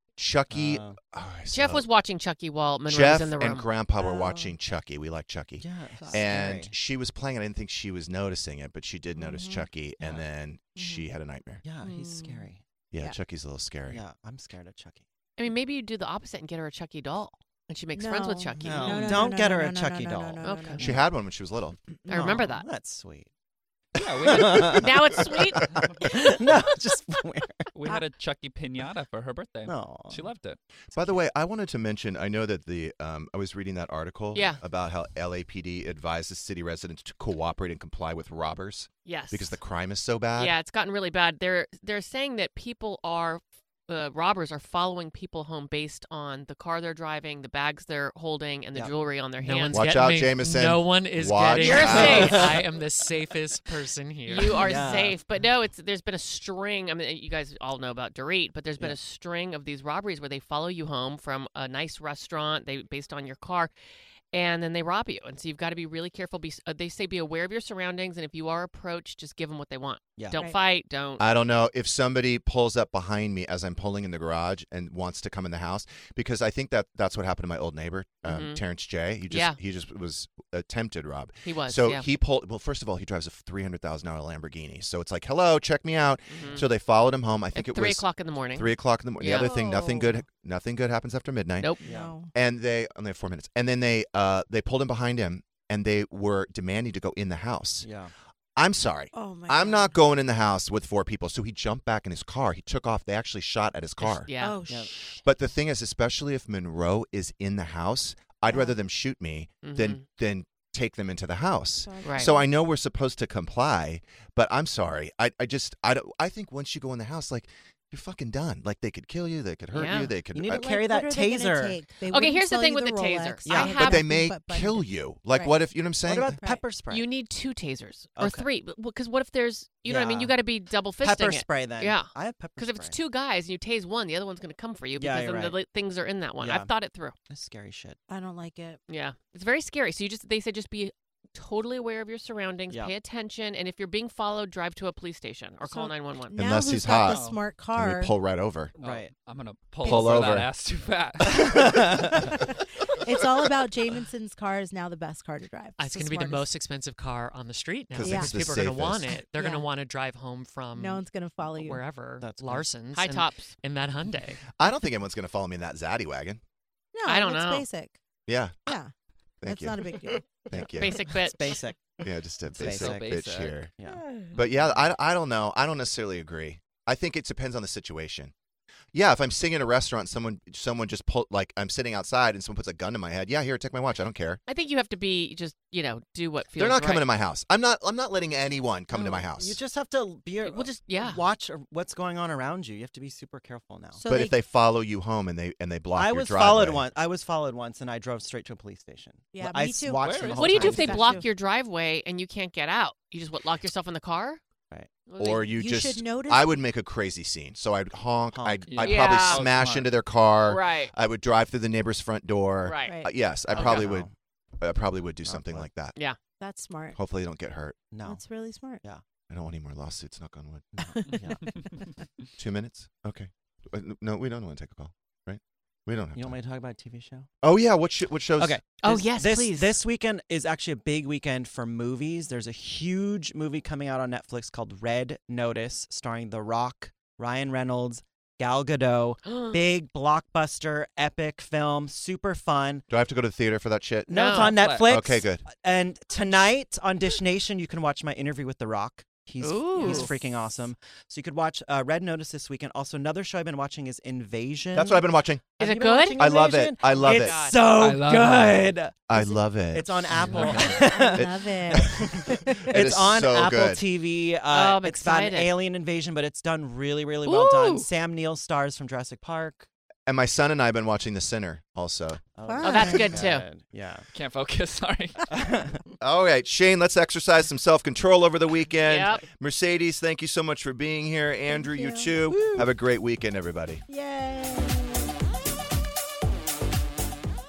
chucky Uh. Oh. oh, Jeff was watching Chucky while Monroe Jeff was in the room. and Grandpa Oh. were watching Chucky. We like Chucky. and she was playing. it. I didn't think she was noticing it, but she did notice Mm-hmm. Chucky, and then she had a nightmare. Yeah, he's scary. Yeah, Chucky's a little scary. Yeah, I'm scared of Chucky. I mean, maybe you do the opposite and get her a Chucky doll, and she makes friends with No. Chucky. No. No, no, Don't no, get no, her a no, no, Chucky no, no, doll. no, no, no, Okay. no. She had one when she was little. I remember that. That's sweet. now it's sweet. no, just We had a Chucky pinata for her birthday. No. She loved it. By the way, I wanted to mention. I know that the um, I was reading that article Yeah. about how LAPD advises city residents to cooperate and comply with robbers. Yes. because the crime is so bad. yeah, it's gotten really bad. They're they're saying that people are uh, robbers are following people home based on the car they're driving, the bags they're holding, and the Yeah. jewelry on their No one's hands. Watch getting out, me. Jameson. No one is Watch getting me. You're safe. I am the safest person here. You are Yeah. safe, but no, it's there's been a string. I mean, you guys all know about Dorit, but there's been Yeah. a string of these robberies where they follow you home from a nice restaurant, they based on your car, and then they rob you. And so you've got to be really careful. Be uh, they say be aware of your surroundings, and if you are approached, just give them what they want. Yeah. Don't Right. fight. Don't. I don't know if somebody pulls up behind me as I'm pulling in the garage and wants to come in the house because I think that that's what happened to my old neighbor um, Mhm. Terrence J. He just Yeah. he just was attempted rob. He was, So yeah. he pulled. Well, first of all, he drives a three hundred thousand dollar Lamborghini. So it's like, hello, check me out. So they followed him home. I think Mm-hmm. At it three was o'clock in the morning. Three o'clock in the morning. Yeah. The other thing, nothing good. Nothing good happens after midnight. Nope. No. And they only have four minutes. And then they uh they pulled him behind him and they were demanding to go in the house. Yeah. I'm sorry. Oh, my I'm not going in the house with four people. So he jumped back in his car. He took off. They actually shot at his car. Yeah. Oh, But the thing is, especially if Monroe is in the house, I'd rather them shoot me than than take them into the house. Mm-hmm. Right. So I know we're supposed to comply, but I'm sorry. I, I just I don't I think once you go in the house, like you're fucking done. Like they could kill you, they could hurt Yeah. you, they could uh, You need to I- carry Like, what that are they gonna taser. take? They okay, wouldn't here's the sell thing you with the, the taser. Rolex. Yeah. But I have but they may kill you. Like Right. what if you know what I'm saying? about pepper spray? You need two tasers or Okay. three, because what if there's you know what I Yeah. mean? You got to be double fisting Pepper it. spray, then. Yeah, I have pepper Because if it's spray. two guys and you tase one, the other one's going to come for you Yeah, because you're then the right. li- things are in that one. Yeah. I've thought it through. That's scary shit. I don't like it. Yeah, it's very scary. So you just they said just be totally aware of your surroundings, Yeah. pay attention, and if you're being followed, drive to a police station or call So nine one one. now Unless who's he's got the hot. smart Then we car? pull right over. Right. Oh, I'm gonna pull, Pull over, that over. ass too fast. It's all about Jameson's car is now the best car to drive. Uh, It's going to be the most expensive car on the street now 'Cause because it's the people are going to want safest. it. They're going to Yeah. want to drive home from No one's gonna follow you. wherever That's good. Larson's High and- tops. in that Hyundai. I don't think anyone's gonna follow me in that Zaddy wagon. No, I don't it's know. Basic. Yeah. Yeah. Thank That's you. not a big deal. Thank you. Basic bitch. basic. Yeah, just a It's basic, basic. bitch Basic. here. Yeah. But yeah, I, I don't know. I don't necessarily agree. I think it depends on the situation. Yeah, if I'm sitting in a restaurant, someone someone just pull like I'm sitting outside and someone puts a gun to my head. Yeah, here, take my watch. I don't care. I think you have to be just you know do what feels. They're not right. coming to my house. I'm not I'm not letting anyone come into my house. You just have to be. Well, just yeah. Watch what's going on around you. You have to be super careful now. but if they follow you home and they and they block I your was driveway, followed once. I was followed once, and I drove straight to a police station. Yeah, I me s- too. watched them the What do you whole do if time. they block your driveway and you can't get out? You just what lock yourself in the car? Right. or you, You should just notice- I would make a crazy scene. So I'd honk. I'd, I'd Yeah. probably Yeah. smash Smart. into their car. Right. I would drive through the neighbor's front door. Right. Right. Uh, yes, I Okay. probably would. I probably would do something like that. Yeah. That's smart. Hopefully, they don't get hurt. That's really smart. Yeah. I don't want any more lawsuits. Knock on wood. Two minutes. Okay. Uh, n- No, we don't want to take a call, right? We don't have. You time. want me to talk about a TV show? Oh yeah, what sh- what shows? Okay. Oh, This- yes, this, please. This weekend is actually a big weekend for movies. There's a huge movie coming out on Netflix called Red Notice, starring The Rock, Ryan Reynolds, Gal Gadot. big blockbuster, epic film, super fun. Do I have to go to the theater for that shit? No, it's on Netflix. Okay, good. And tonight on Dish Nation, you can watch my interview with The Rock. He's Ooh. he's freaking awesome. So you could watch uh, Red Notice this weekend. Also, another show I've been watching is Invasion. That's what I've been watching. Have Is it you been good? watching I love it. Invasion? I love It's it. So I love it. good. I love it. It's on Apple. I love it. It it's is on so Apple good. TV. Uh, Oh, I'm it's about an excited. alien invasion, but it's done really, really well done. Ooh. Sam Neill stars from Jurassic Park. And my son and I have been watching The Sinner also. Oh, that's good too. Yeah. Can't focus. Sorry. All right, Shane, let's exercise some self control over the weekend. Yep. Mercedes, thank you so much for being here. Andrew, you. too. Have a great weekend, everybody.